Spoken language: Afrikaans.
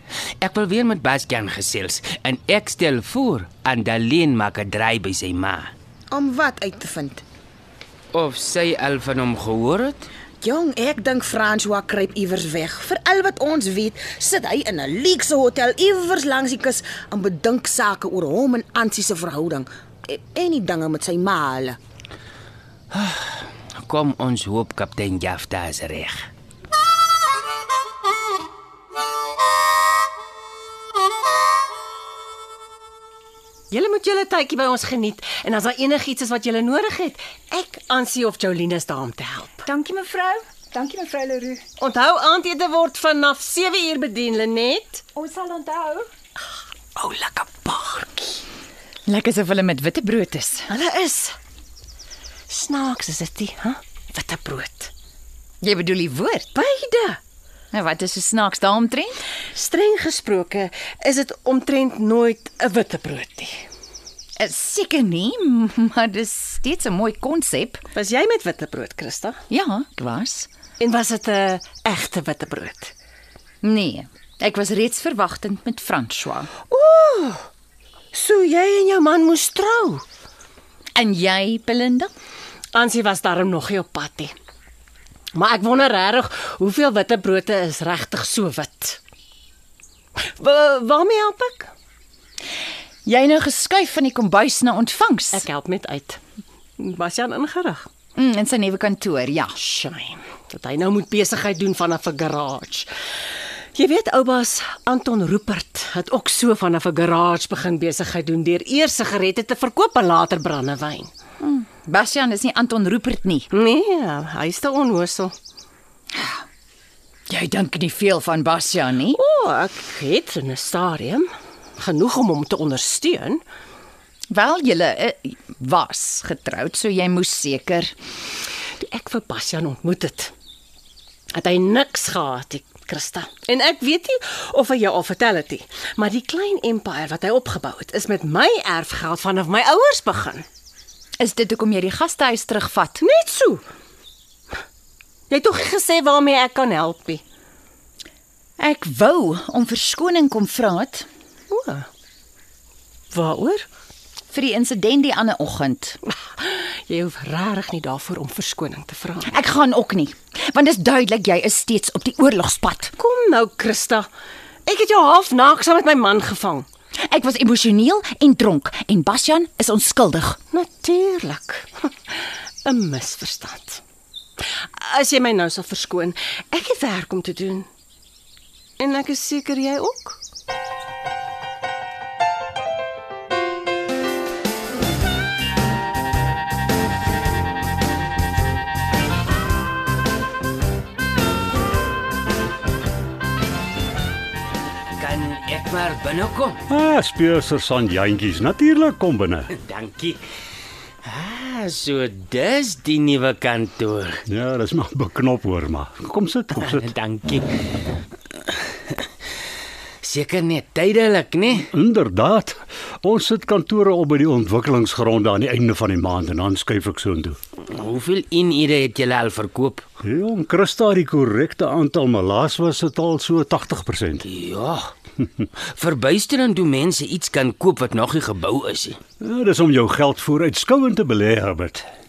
Ek wil weer met Bastian gesels en ek stel voor Andaleen maak 'n draai by sy ma. Om wat uit te vind? Of sy al van hom gehoor het? Jong, ek dink François kruip iewers weg. Vir al wat ons weet, sit hy in 'n luukse hotel iewers langs die kus en bedink sake oor hom en Ansie se verhouding en, en die dinge met sy ma hulle. Kom ons hoop kaptein Jafta is reg. Julle moet julle tydjie by ons geniet en as daar enigiets is wat julle nodig het, ek aansie of Jolene is daar om te help. Dankie mevrou. Dankie mevrou Leroux. Onthou aandete word vanaf 7uur bedien, Lenet. Ons sal onthou. O, lekker paartjie. Lekker asof hulle met witte brood is. Hulle is snaaks is dit, hè? Huh? Witte brood. Jy bedoel die woord. Beide. Nou wat is so snaaks daaromtrent? Streng gesproke is dit omtrent nooit 'n witte brood nie. Eh, Seker nie, maar dis steeds 'n mooi konsep. Was jy met witte brood, Christa? Ja, ek was. En was dit 'n egte witte brood? Nee, ek was reeds verwagtend met François. Ooh! So jy en jou man moes trou. En jy, Belinda? Ansie was daarom nog nie op pad nie. Maar ek wonder regtig hoeveel witbrote is regtig so wit. Wa- Waarmee help ek? Jy nou geskuif van die kombuis na ontvangs. Ek help met uit. Was jy aan ingerig? Mm, in sy nuwe kantoor, ja. Shame. Dat hy nou moet besigheid doen vanaf 'n garage. Jy weet oupas Anton Rupert het ook so vanaf 'n garage begin besigheid doen deur eers sigarette te verkoop en later brandewyn. Bastian is nie Anton Rupert nie. Nee, hy's te onnoosel. Jy dink nie veel van Bastian nie. O, oh, ek het 'n stadium genoeg om hom te ondersteun. Wel, julle eh, was getroud, so jy moes seker. Toe ek vir Bastian ontmoet het, het hy niks gehad, die Christa. En ek weet nie of hy jou al vertel het nie, maar die klein empire wat hy opgebou het, is met my erfgeld vanaf my ouers begin. Is dit hoekom jy die gastehuis terugvat? Net so. Jy het tog nie gesê waarmee ek kan help nie. Ek wou om verskoning kom vra het O. Waaroor? vir die insident die ander oggend. Jy hoef regtig nie daarvoor om verskoning te vra nie. Ek gaan ook nie, want dit is duidelik jy is steeds op die oorlogspad. Kom nou, Christa. Ek het jou half naaks saam met my man gevang. Ek was emosioneel en dronk en Bastian is onskuldig. Natuurlik. 'n Misverstand. As jy my nou sal verskoon, ek het werk om te doen. En ek is seker jy ook. Kan ek maar binnekom? Ah, speurser son jantjies. Natuurlik kom binne. Dankie. Ah, so dis die nuwe kantoor. Ja, dis maar beknop hoor maar. Kom sit, kom sit. Dankie. Seker net tydelik, né? Inderdaad. Ons sit kantore op by die ontwikkelingsgronde aan die einde van die maand en dan skuif ek soontoe. Hoeveel inure het jy al verkoop? Ja, om Christa die korrekte aantal malaas was dit al so 80%. Ja. Verbuisterend hoe mense iets kan koop wat nog nie gebou is nie. Ja, dis om jou geld vooruitskouend te belê, Herbert.